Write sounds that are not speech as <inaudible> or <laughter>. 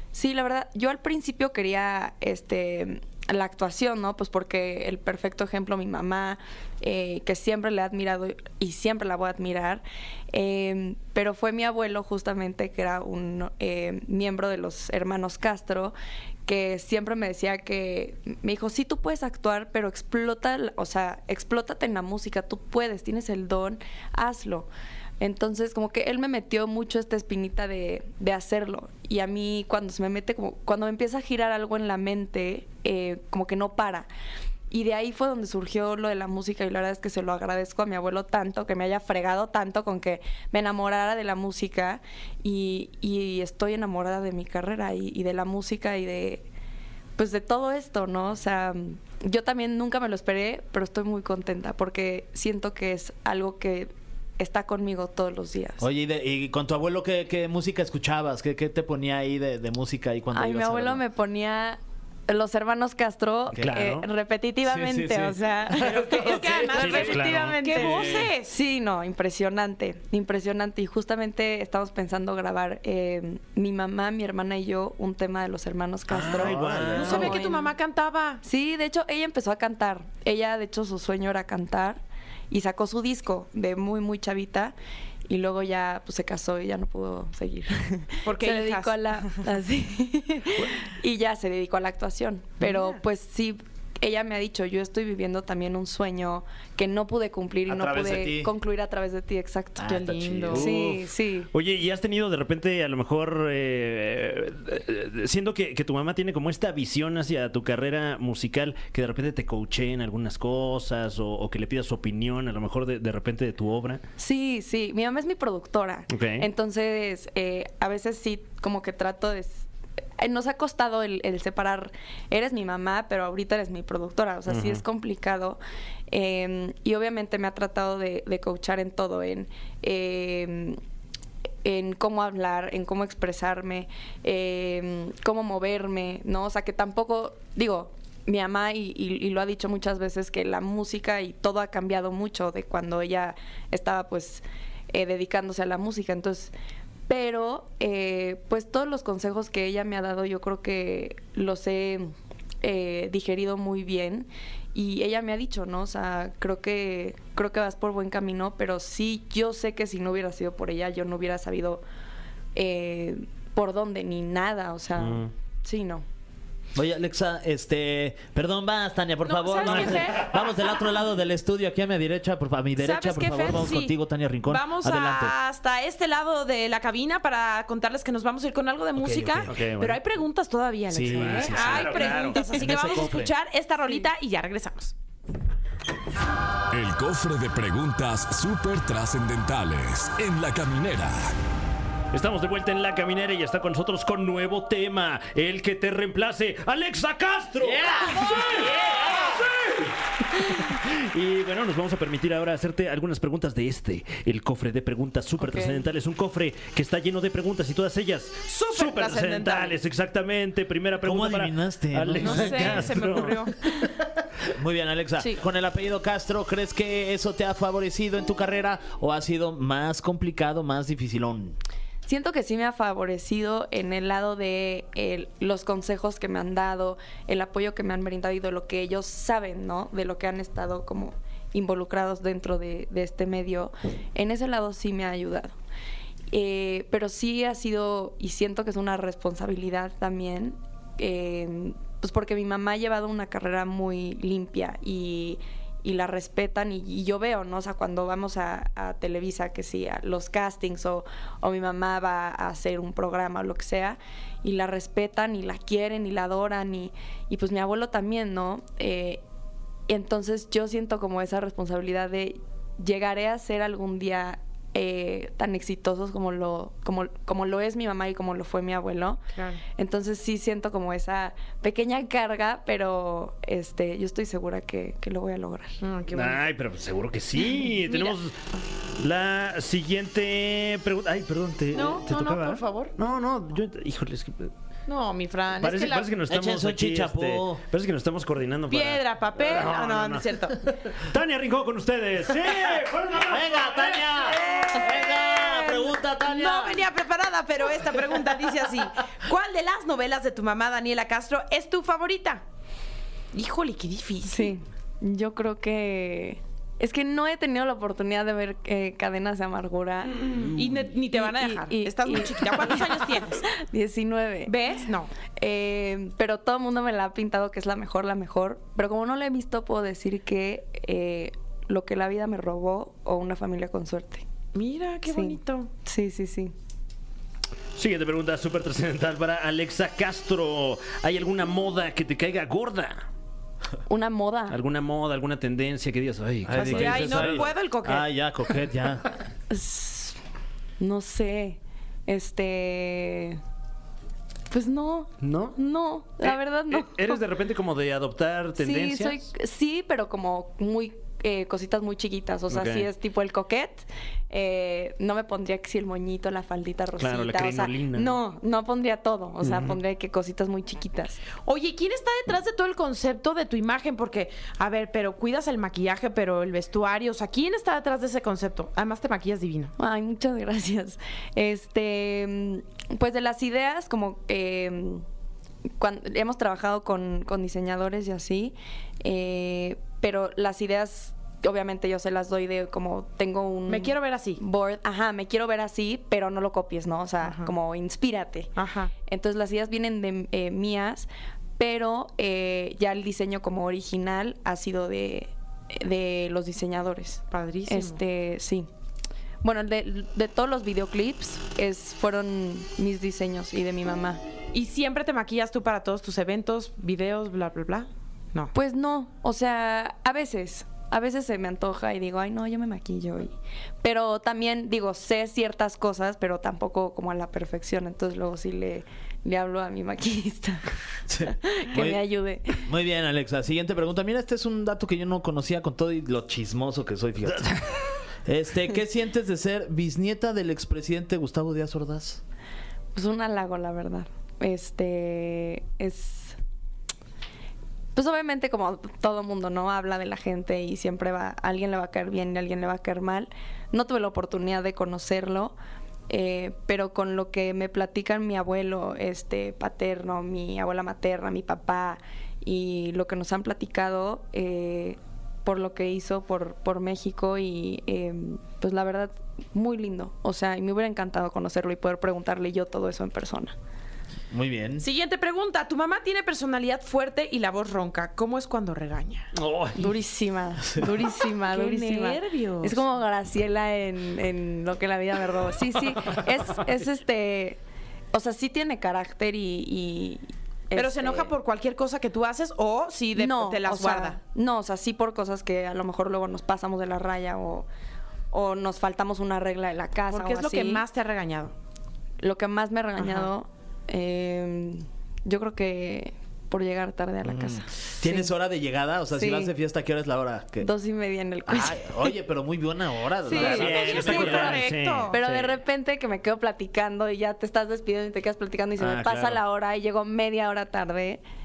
Sí, la verdad, yo al principio quería este la actuación, ¿no? Pues porque el perfecto ejemplo, mi mamá, eh, que siempre le he admirado y siempre la voy a admirar, eh, pero fue mi abuelo justamente, que era un eh, miembro de los hermanos Castro, que siempre me decía que, me dijo, sí, tú puedes actuar, pero explota, la- o sea, explótate en la música, tú puedes, tienes el don, hazlo. Entonces, como que él me metió mucho esta espinita de, de hacerlo. Y a mí, cuando se me mete, como cuando me empieza a girar algo en la mente, eh, como que no para. Y de ahí fue donde surgió lo de la música. Y la verdad es que se lo agradezco a mi abuelo tanto, que me haya fregado tanto con que me enamorara de la música. Y, y estoy enamorada de mi carrera y, y de la música y de. Pues de todo esto, ¿no? O sea, yo también nunca me lo esperé, pero estoy muy contenta porque siento que es algo que está conmigo todos los días. Oye, ¿y, de- y con tu abuelo qué, qué música escuchabas? ¿Qué, qué te ponía ahí de, de música? Ahí cuando Ay, ibas mi a abuelo me verlo? ponía los hermanos Castro Claro. eh, repetitivamente, Sí, sí, sí. o sea, <laughs> Pero que- es que además, Sí, sí, repetitivamente. claro. ¡Qué voces! Sí, no, impresionante, impresionante. Y justamente estamos pensando grabar eh, mi mamá, mi hermana y yo un tema de los hermanos Castro. Ah, Ay, guau. No sabía que tu En- mamá cantaba. Sí, de hecho, ella empezó a cantar. Ella, de hecho, su sueño era cantar y sacó su disco de muy, muy chavita. Y luego ya pues, se casó y ya no pudo seguir. <laughs> ¿Por qué, <laughs> se hijas? dedicó a la. Así. <laughs> y ya se dedicó a la actuación. Pero Mira. pues sí, ella me ha dicho: Yo estoy viviendo también un sueño que no pude cumplir y A no través de ti. pude concluir a través de ti, exacto. Ah, está lindo. chido. Sí, sí. Oye, ¿y has tenido de repente, a lo mejor, eh, eh, siendo que, que tu mamá tiene como esta visión hacia tu carrera musical, que de repente te coache en algunas cosas o, o que le pidas su opinión, a lo mejor de, de repente de tu obra? Sí, sí. Mi mamá es mi productora. Ok. Entonces, eh, a veces sí, como que trato de. eh, Nos ha costado el, el separar, eres mi mamá, pero ahorita eres mi productora, o sea, sí Ujú. es complicado. Eh, y obviamente me ha tratado de, de coachar en todo, en, eh, en cómo hablar, en cómo expresarme, eh, cómo moverme, ¿no? O sea, que tampoco, digo, mi mamá, y, y- y lo ha dicho muchas veces, que la música y todo ha cambiado mucho de cuando ella estaba, pues, eh, dedicándose a la música. Entonces, pero, eh, pues, todos los consejos que ella me ha dado, yo creo que los he eh, digerido muy bien. Y ella me ha dicho, ¿no? O sea, creo que, creo que vas por buen camino, pero sí, yo sé que si no hubiera sido por ella, yo no hubiera sabido eh, por dónde ni nada, o sea, Mm. sí, no. Oye, Alexa, este. Perdón, vas, Tania, por No, favor. ¿sabes qué, Fer? Vamos del otro lado del estudio, aquí a mi derecha, por, fa- a mi derecha, ¿Sabes por qué, favor. Fer? Vamos Sí. contigo, Tania Rincón. Vamos Adelante. a- hasta este lado de la cabina para contarles que nos vamos a ir con algo de música. ok. Ok, bueno. Pero hay preguntas todavía, Alexa. Sí, ¿eh? sí, sí. Hay Claro, preguntas, claro. así que No se vamos a compre. escuchar esta rolita y ya <laughs> regresamos. El cofre de preguntas súper trascendentales en La Caminera. Estamos de vuelta en La Caminera y está con nosotros con nuevo tema, el que te reemplace, Alexa Castro. ¡Sí! Y bueno, nos vamos a permitir ahora hacerte algunas preguntas de este, el cofre de preguntas súper Ok. trascendentales, un cofre que está lleno de preguntas y todas ellas Súper súper trascendentales, exactamente. Primera pregunta ¿Cómo para adivinaste? Alexa No sé, se me Castro. <laughs> ocurrió. Ah, Muy bien, Alexa. Sí. Con el apellido Castro, ¿crees que eso te ha favorecido en tu carrera o ha sido más complicado, más dificilón? Siento que sí me ha favorecido en el lado de el- los consejos que me han dado, el apoyo que me han brindado y de lo que ellos saben, ¿no? De lo que han estado como involucrados dentro de, de este medio. En ese lado sí me ha ayudado. Eh, pero sí ha sido, y siento que es una responsabilidad también, eh, pues porque mi mamá ha llevado una carrera muy limpia y, y la respetan y, y yo veo, ¿no? O sea, cuando vamos a, a Televisa, que sí, a los castings o, o mi mamá va a hacer un programa o lo que sea, y la respetan y la quieren y la adoran y, y pues mi abuelo también, ¿no? Eh, entonces yo siento como esa responsabilidad de llegaré a ser algún día eh, tan exitosos como lo, como, como lo es mi mamá y como lo fue mi abuelo. Claro. Entonces sí siento como esa pequeña carga, pero este, yo estoy segura que, que lo voy a lograr. Ah, qué bueno. Ay, pero pues seguro que sí. Mira. Tenemos la siguiente pregunta. Ay, perdón, te, No, te no, no, tocaba. por favor. No, no, yo, híjole, es que No, mi Fran. parece, es que la- parece que nos estamos Échense un aquí, chichapú. este, parece que nos estamos coordinando para- Piedra, papel. No, Ah, no, no, no, no. es cierto. <laughs> Tania Rincón con ustedes. Sí, fuera un abrazo. ¡Venga, Tania! ¡Eh! ¡Venga! ¡Pregunta, Tania! No venía preparada, pero esta pregunta dice así: ¿Cuál de las novelas de tu mamá Daniela Castro es tu favorita? Híjole, qué difícil. Sí, yo creo que... Es que no he tenido la oportunidad de ver eh, Cadenas de Amargura. Y ne- ni te van a Y- dejar. y- Estás muy y- chiquita. <laughs> ¿Cuántos años tienes? 19. ¿Ves? No. Eh, pero todo el mundo me la ha pintado que es la mejor, la mejor. Pero como no la he visto, puedo decir que eh, lo que la vida me robó o una familia con suerte. Mira, qué Sí. bonito. Sí, sí, sí. Siguiente pregunta súper trascendental para Alexa Castro. ¿Hay alguna moda que te caiga gorda? Una moda. ¿Alguna moda, alguna tendencia que digas, ay, Ay, Así ¿qué de, ay, dices? no puedo el coquet. Ay, ya, coquet, ya. S- No sé. Este. Pues no. ¿No? No, la Eh, verdad no. eh, ¿Eres de repente como de adoptar Sí, tendencias? soy, sí, pero como muy eh, cositas muy chiquitas. O sea, Ok. si es tipo el coquet, eh, no me pondría que si el moñito, la faldita rosita. Claro, la o sea, crinolina. no, no pondría todo. O sea, pondría que cositas muy chiquitas. Oye, ¿quién está detrás de todo el concepto de tu imagen? Porque, a ver, pero cuidas el maquillaje, pero el vestuario. O sea, ¿quién está detrás de ese concepto? Además, te maquillas divino. Ay, muchas gracias. Este, mm, pues de las ideas, como eh, cuan- hemos trabajado con, con diseñadores y así, eh, pero las ideas, obviamente yo se las doy de como tengo un Me quiero ver así. board, ajá, me quiero ver así, pero no lo copies, ¿no? O sea, Ajá. Ah. como inspírate. Ajá. Entonces las ideas vienen de eh, mías, pero eh, ya el diseño como original ha sido de, de los diseñadores. Padrísimo. Este, sí. Bueno, el de, de todos los videoclips es, fueron mis diseños y de mi mamá. ¿Y siempre te maquillas tú para todos tus eventos, videos, bla, bla, bla? No. Pues no, o sea, a veces, a veces se me antoja y digo, ay no, yo me maquillo. y- Pero también digo, sé ciertas cosas, pero tampoco como a la perfección. Entonces luego sí le, le hablo a mi maquillista <laughs> Sí. que Muy- me ayude. Muy bien, Alexa. Siguiente pregunta. Mira, este es un dato que yo no conocía con todo y lo chismoso que soy, <laughs> fíjate. Este, ¿qué sientes de ser bisnieta del expresidente Gustavo Díaz Ordaz? Pues un halago, la verdad. Este es. Pues obviamente, como todo mundo, ¿no? Habla de la gente y siempre va. a alguien le va a caer bien y a alguien le va a caer mal. No tuve la oportunidad de conocerlo. eh, pero con lo que me platican mi abuelo este paterno, mi abuela materna, mi papá y lo que nos han platicado eh, por lo que hizo por, por México y eh, pues la verdad muy lindo. O sea, y me hubiera encantado conocerlo y poder preguntarle yo todo eso en persona. Muy bien. Siguiente pregunta. Tu mamá tiene personalidad fuerte y la voz ronca. ¿Cómo es cuando regaña? Ay, Durísima, <laughs> durísima, Qué durísima. nervios. Es como Graciela en, en lo que la vida me robó. Sí, sí, es, es este, o sea, sí tiene carácter y... y, ¿Pero se este, enoja por cualquier cosa que tú haces o si de, te las o sea, guarda? no, o sea, sí por cosas que a lo mejor luego nos pasamos de la raya o, o nos faltamos una regla de la casa. Porque o es lo que así. más te ha regañado. Lo que más me ha regañado, eh, yo creo que por llegar tarde a Mm. la casa. Mm. ¿Tienes Sí. hora de llegada? O sea, si Sí. vas de fiesta, ¿qué hora es la hora? ¿Qué? Dos y media en el coche. Ay, oye, pero muy buena hora. Sí, la sí, verdad. sí, sí, correcto. Pero de sí. repente que me quedo platicando y ya te estás despidiendo y te quedas platicando y se Ah, me pasa claro. la hora y llego media hora tarde